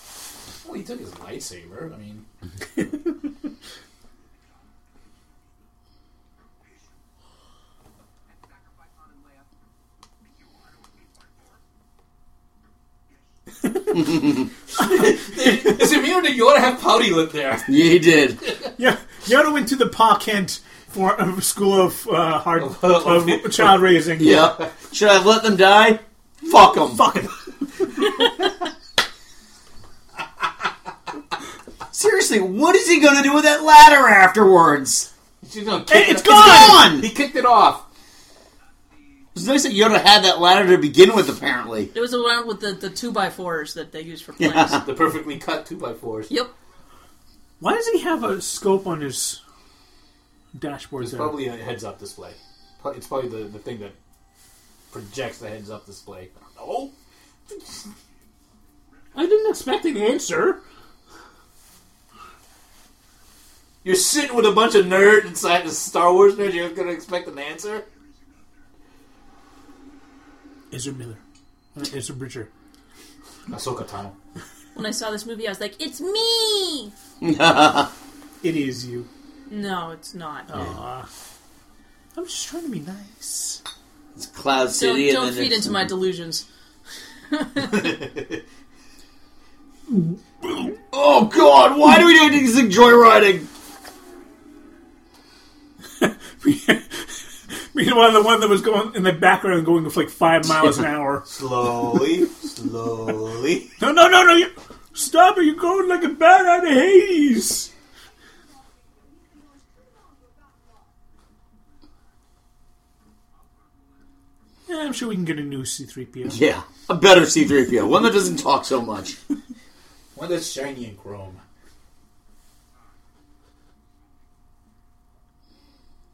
Well, he took his lightsaber. I mean, it's immune to Yoda have pouty lip there. Yeah, he did. Yeah, Yoda went to the Pa Kent for uh, school of uh, hard of- of child raising. Yep. Should I have let them die? Fuck them. fuck it. Seriously, what is he going to do with that ladder afterwards? She's gonna Hey, kick it's it- gone! He kicked it off. It's nice that Yoda had that ladder to begin with, apparently. It was around with the the two by fours that they use for planks. The perfectly cut two by fours. Yep. Why does he have a scope on his dashboard? It's There? probably a heads up display. Pro- It's probably the, the thing that projects the heads up display. Oh, I didn't expect an answer. you're sitting with a bunch of nerds inside the Star Wars nerds. You're gonna expect an answer? Ezra Miller, Uh, Ezra Bridger. Ahsoka Tano. When I saw this movie, I was like, "It's me!" It is you. No, it's not. Oh. Aw. I'm just trying to be nice. It's Cloud Don't, City. don't and then feed it's- into my delusions. Oh, God, why do we do things like joyriding? Meanwhile, the one that was going in the background going with like five miles an hour. Slowly, slowly. No, no, no, no! You, stop it! You're going like a bat out of Hades. Yeah, I'm sure we can get a new C3PO. Yeah, a better C3PO, one that doesn't talk so much. One that's shiny and chrome.